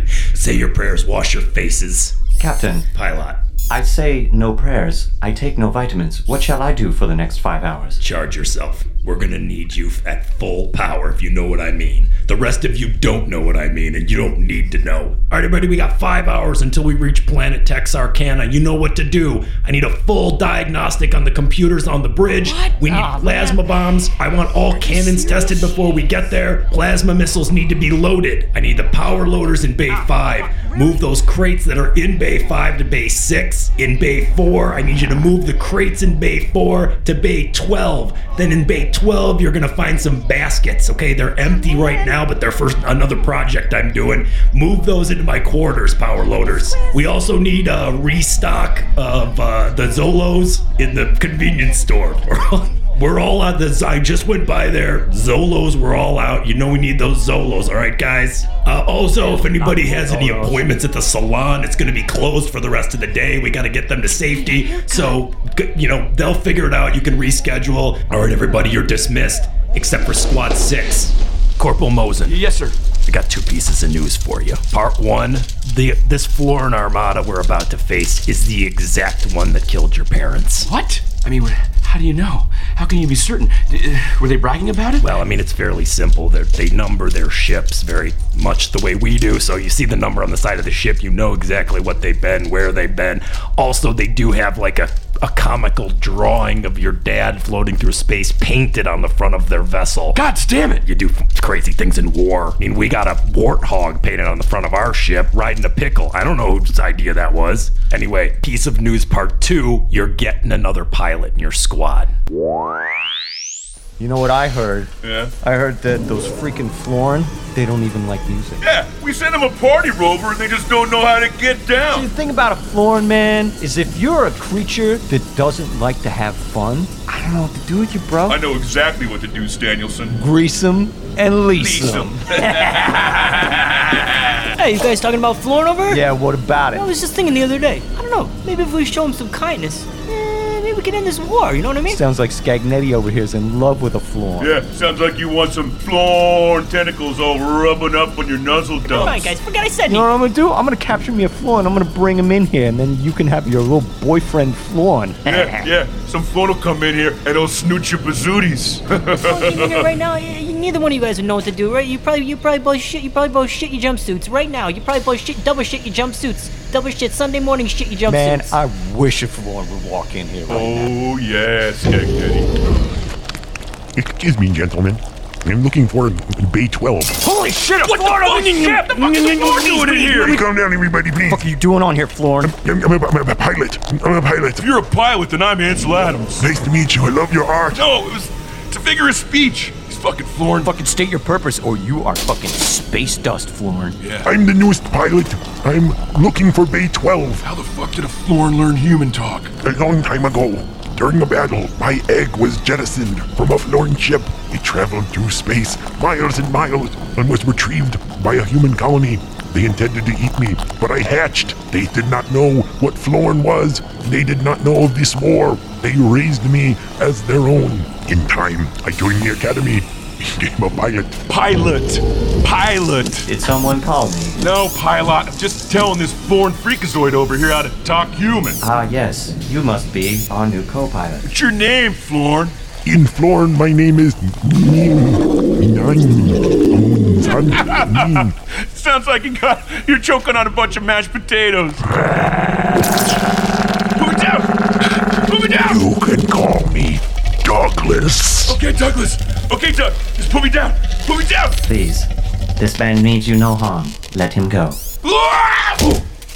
Say your prayers, wash your faces. Captain, Pilot, I say no prayers. I take no vitamins. What shall I do for the next five hours? charge yourself. We're gonna need you at full power if you know what I mean. The rest of you don't know what I mean and you don't need to know. Alright, everybody, we got five hours until we reach planet Texarkana. You know what to do. I need a full diagnostic on the computers on the bridge. We need plasma bombs. I want all cannons tested before we get there. Plasma missiles need to be loaded. I need the power loaders in Bay 5. Move those crates that are in Bay 5 to Bay 6. In Bay 4, I need you to move the crates in Bay 4 to Bay 12. Then in Bay 12, you're gonna find some baskets, okay? They're empty right now, but they're first another project I'm doing. Move those into my quarters, power loaders. We also need a restock of uh, the Zolos in the convenience store. We're all out this. I just went by there. Zolos were all out. You know we need those Zolos. All right, guys. Uh, also, if anybody has any appointments at the salon, it's going to be closed for the rest of the day. We got to get them to safety. So, g- you know, they'll figure it out. You can reschedule. All right, everybody, you're dismissed except for Squad Six. Corporal Mosen. Yes, sir. I got two pieces of news for you. Part one, the this Florin Armada we're about to face is the exact one that killed your parents. What? I mean, what- how do you know? How can you be certain? D- uh, Were they bragging about it? Well, I mean, it's fairly simple. They're, they number their ships very much the way we do. So you see the number on the side of the ship, you know exactly what they've been, where they've been. Also, they do have like a, a comical drawing of your dad floating through space painted on the front of their vessel. God damn it! You do f- crazy things in war. I mean, we got a warthog painted on the front of our ship riding a pickle. I don't know whose idea that was. Anyway, piece of news part two you're getting another pilot in your squad. You know what I heard? Yeah. I heard that those freaking Florin, they don't even like music. Yeah, we sent them a party rover and they just don't know how to get down. The thing about a Florin man is if you're a creature that doesn't like to have fun, I don't know what to do with you, bro. I know exactly what to do, Danielson. Grease them and lease Lease them. 'em. Hey, you guys talking about Florin over? here? Yeah, what about it? I was just thinking the other day. I don't know. Maybe if we show him some kindness, eh, maybe we can end this war. You know what I mean? Sounds like Scagnetti over here is in love with a Florin. Yeah, sounds like you want some florn tentacles all rubbing up on your nuzzle dumps. Come on, guys. Forget I said You know what I'm gonna do? I'm gonna capture me a Florin. I'm gonna bring him in here, and then you can have your little boyfriend Florin. Yeah, yeah. Some florn will come in here and he'll snoot your bazooties. anything here right now. eh, Neither one of you guys would know what to do, right? You probably, you probably both shit. You probably both shit your jumpsuits right now. You probably both shit, double shit your jumpsuits, double shit Sunday morning shit your jumpsuits. Man, I wish a Florin would walk in here. Right Oh, yeah, Skagnetti. Excuse me, gentlemen. I'm looking for Bay 12. Holy shit, a florn on the ship! The fuck is a florn doing in here? Calm down, everybody, please. What are you doing on here, Florin? I'm, I'm, a, I'm a pilot. I'm a pilot. You're a pilot, then I'm Ansel Adams. Nice to meet you. I love your art. No, it was. It's a figure of speech. He's fucking florn. Fucking state your purpose, or you are fucking space dust, Florin. I'm the newest pilot. I'm looking for Bay 12. How the fuck did a florn learn human talk? A long time ago, during a battle, my egg was jettisoned from a foreign ship. It traveled through space, miles and miles, and was retrieved by a human colony. They intended to eat me, but I hatched. They did not know what Florin was. They did not know of this war. They raised me as their own. In time, I joined the academy, became a pilot. Pilot. Pilot. Did someone call me? No, pilot. I'm just telling this florn freakazoid over here how to talk human. Ah, yes. You must be our new co-pilot. What's your name, Florn? In Florin, my name is Uh. Sounds like you got you're choking on a bunch of mashed potatoes. Move it down! Move it down! You can call me Douglas. Okay, Douglas. Okay, Doug. Just put me down. Put me down. Please, this man means you no harm. Let him go.